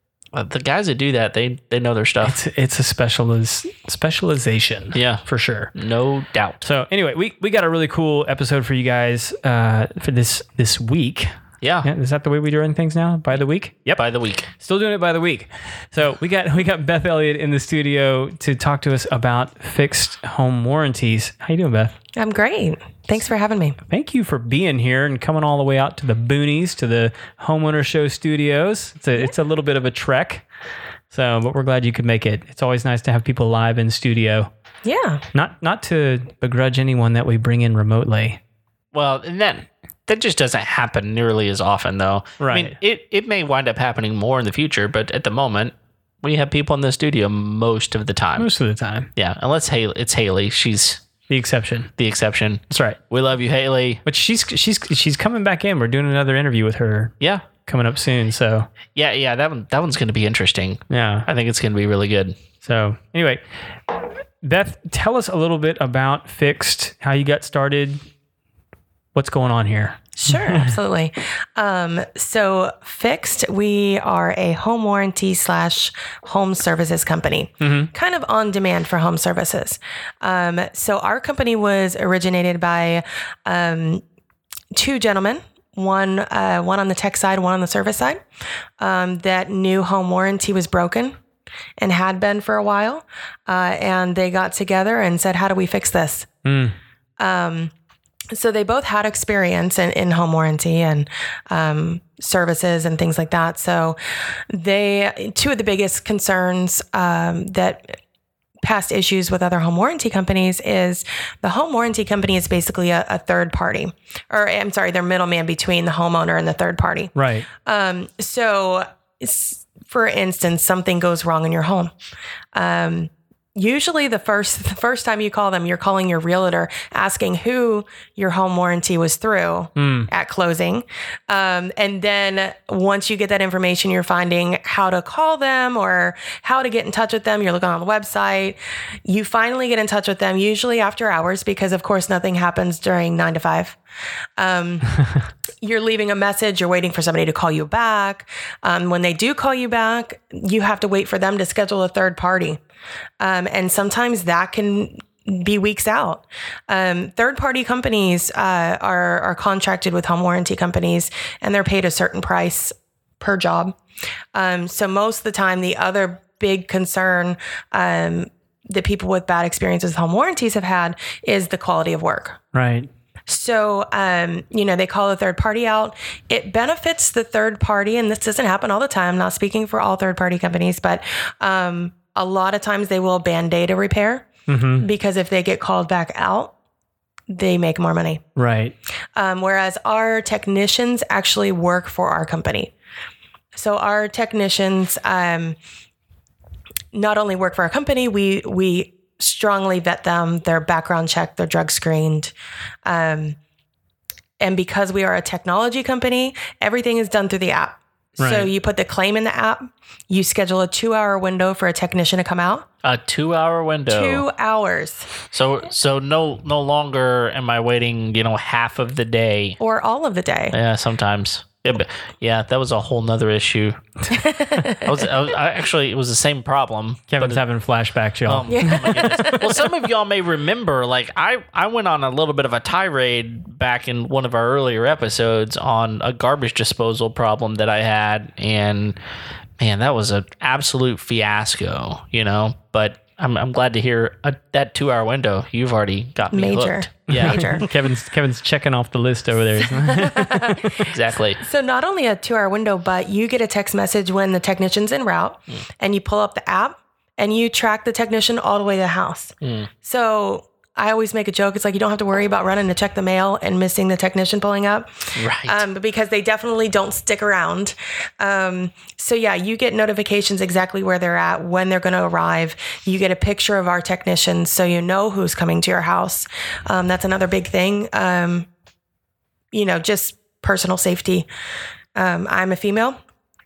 uh, the guys that do that. They they know their stuff. It's it's a specializ specialization. Yeah. for sure. No doubt. So anyway, we we got a really cool episode for you guys uh, for this this week. Yeah. Yeah, Is that the way we're doing things now? By the week? Yep. By the week. Still doing it by the week. So we got we got Beth Elliott in the studio to talk to us about fixed home warranties. How you doing, Beth? I'm great. Thanks for having me. Thank you for being here and coming all the way out to the boonies to the homeowner show studios. It's a, it's a little bit of a trek. So, but we're glad you could make it. It's always nice to have people live in studio. Yeah. Not not to begrudge anyone that we bring in remotely. Well, and that that just doesn't happen nearly as often, though. I mean, Right. it it may wind up happening more in the future, but at the moment, we have people in the studio most of the time. Most of the time. Yeah, unless Haley, it's Haley. She's The exception. the exception. That's right. We love you, Haley. But she's she's she's coming back in. We're doing another interview with her Yeah, coming up soon. So yeah, yeah. That one that one's going to be interesting. yeah. I think it's going to be really good. So anyway, Beth, tell us a little bit about Fixed, how you got started, what's going on here. Sure, absolutely. Um, so, Fixed, we are a home warranty slash home services company, kind of on demand for home services. Um, so, our company was originated by um, two gentlemen. One, uh, one on the tech side, one on the service side, um, that knew home warranty was broken and had been for a while. Uh, and they got together and said, How do we fix this? so they both had experience in, in home warranty and um, services and things like that. So they two of the biggest concerns um, that past issues with other home warranty companies is the home warranty company is basically a, a third party, or I'm sorry, their middleman between the homeowner and the third party. Right. Um, so, s- for instance, something goes wrong in your home. Um, usually the first the first time you call them you're calling your realtor asking who your home warranty was through at closing um, and then once you get that information you're finding how to call them or how to get in touch with them you're looking on the website you finally get in touch with them usually after hours because of course nothing happens during nine to five um, you're leaving a message, you're waiting for somebody to call you back. Um, when they do call you back, you have to wait for them to schedule a third party. Um, and sometimes that can be weeks out. Um, third party companies uh, are, are contracted with home warranty companies and they're paid a certain price per job. Um, so most of the time, the other big concern um, that people with bad experiences with home warranties have had is the quality of work. Right. So, um, you know, they call a third party out. It benefits the third party, and this doesn't happen all the time. Not speaking for all third party companies, but um, a lot of times they will band aid a repair Mm-hmm. because if they get called back out, they make more money. Right. Um, whereas our technicians actually work for our company. So our technicians um, not only work for our company, we we strongly vet them. They're background checked, they're drug screened. Um, and because we are a technology company, everything is done through the app. So Right. you put the claim in the app, you schedule a two hour window for a technician to come out. A two hour window. Two hours So so no no longer am I waiting, you know, half of the day. or all of the day. Yeah, sometimes. Yeah, but yeah, that was a whole nother issue. I was, I was I actually it was the same problem. Kevin's having flashbacks, y'all. Um, oh my goodness. well, some of y'all may remember, like I, I went on a little bit of a tirade back in one of our earlier episodes on a garbage disposal problem that I had, and man, that was an absolute fiasco, you know. But I'm, I'm glad to hear uh that two hour window. You've already got me Major. hooked. Yeah, Major. Kevin's Kevin's checking off the list over there. isn't he? exactly. So not only a two hour window, but you get a text message when the technician's en route and you pull up the app and you track the technician all the way to the house. So I always make a joke. It's like you don't have to worry about running to check the mail and missing the technician pulling up Right. um, because they definitely don't stick around. Um, so yeah, you get notifications exactly where they're at, when they're going to arrive. You get a picture of our technicians, so you know who's coming to your house. Um, that's another big thing. Um, you know, just personal safety. Um, I'm a female,